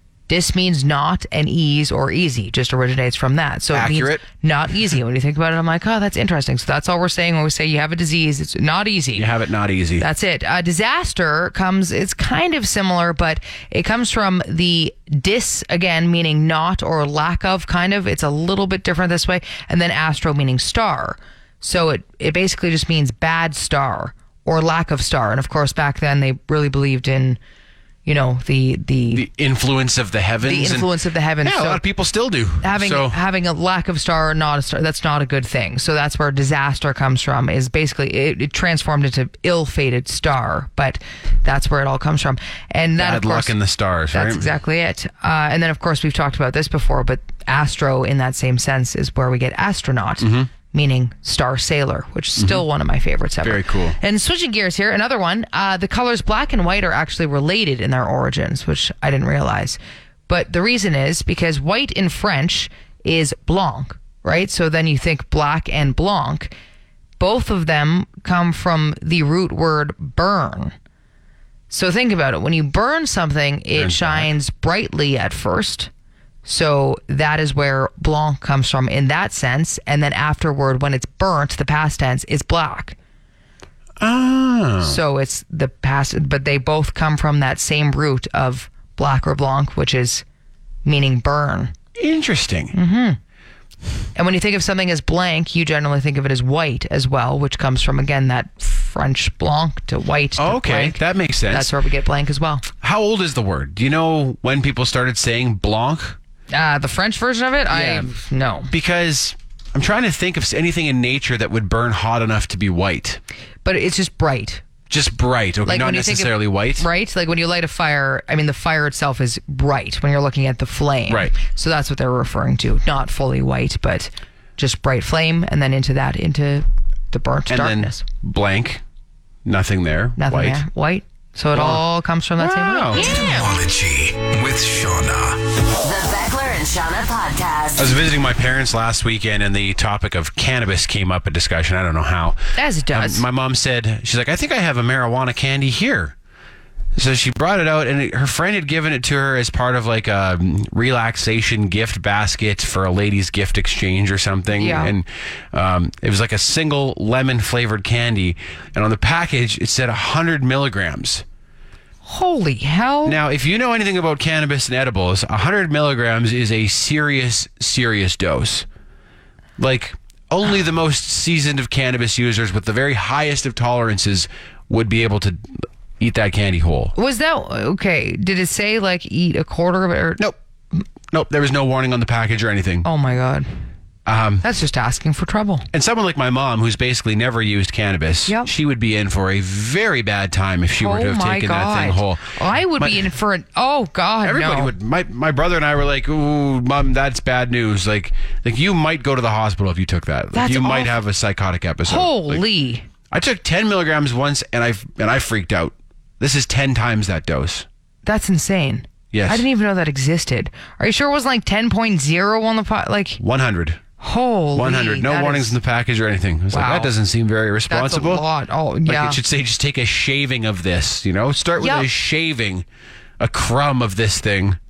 Dis means not, and ease or easy just originates from that. So Accurate. it means not easy. When you think about it, I'm like, oh, that's interesting. So that's all we're saying when we say you have a disease. It's not easy. you have it not easy. That's it. Uh, disaster comes, it's kind of similar, but it comes from the dis, again, meaning not or lack of, kind of. It's a little bit different this way. And then astro, meaning star. So it, it basically just means bad star or lack of star. And of course, back then they really believed in, you know, the, the, the influence of the heavens. The and- influence of the heavens. Yeah, a So- lot of people still do. having so, having a lack of star or not a star that's not a good thing so that's where disaster comes from is basically it, it transformed into ill-fated star but that's where it all comes from and that bad of course luck in the stars, that's right? exactly it uh, and then of course we've talked about this before but astro in that same sense is where we get astronaut Mm-hmm. Meaning star sailor, which is still one of my favorites ever. Very cool. And switching gears here, another one. Uh, the colors black and white are actually related in their origins, which I didn't realize. But the reason is because white in French is blanc, right? So then you think black and blanc. Both of them come from the root word burn. So think about it. When you burn something, it shines brightly at first. So that is where blanc comes from in that sense. And then afterward, when it's burnt, the past tense is black. Ah. So it's the past, but they both come from that same root of black or blanc, which is meaning burn. Mhm. Interesting. And when you think of something as blank, you generally think of it as white as well, which comes from, again, that French blanc to white. To Okay, blank. that makes sense. That's where we get blank as well. How old is the word? Do you know when people started saying blanc? Uh, the French version of it, Yeah. I no. Because I'm trying to think of anything in nature that would burn hot enough to be white. But it's just bright. Just bright, okay, Like not when you think of- necessarily white. Right? Like when you light a fire, I mean, the fire itself is bright when you're looking at the flame. Right. So that's what they're referring to. Not fully white, but just bright flame, and then into that, into the burnt And darkness. then blank, nothing there, Nothing white. there. White. So it all comes from that Wow. same root. Etymology with Shauna. The Beckler and Shauna I Podcast. was visiting my parents last weekend, and the topic of cannabis came up in discussion. I don't know how. As it does. Um, my mom said, she's like, I think I have a marijuana candy here. So she brought it out, and it, her friend had given it to her as part of like a mm, relaxation gift basket for a ladies' gift exchange or something. Yeah. And um, it was like a single lemon flavored candy. And on the package, it said 100 milligrams. Holy hell. Now, if you know anything about cannabis and edibles, 100 milligrams is a serious, serious dose. Like, only the most seasoned of cannabis users with the very highest of tolerances would be able to eat that candy whole. Was that okay? Did it say like eat a quarter of it? Or, Nope. Nope. There was no warning on the package or anything. Oh my god. Um, That's just asking for trouble. And someone like my mom, who's basically never used cannabis, Yep. she would be in for a very bad time if she were to oh have my taken god. that thing whole. I would My- be in for an. Oh god. Everybody no. would. My my brother and I were like, "Ooh, mom, that's bad news. Like, like you might go to the hospital if you took that. Like, That's you might awful. have a psychotic episode." Like, Holy. I took ten milligrams once, and I and I freaked out. This is ten times that dose. That's insane. Yes. I didn't even know that existed. Are you sure it wasn't like 10.0 on the pot? Like, One hundred. holy. One hundred. No that warnings is- in the package or anything. I was like, Wow. that doesn't seem very That's a responsible. lot. Oh, Like yeah. it should say, just take a shaving of this. You know, start with Yep. a shaving, a crumb of this thing.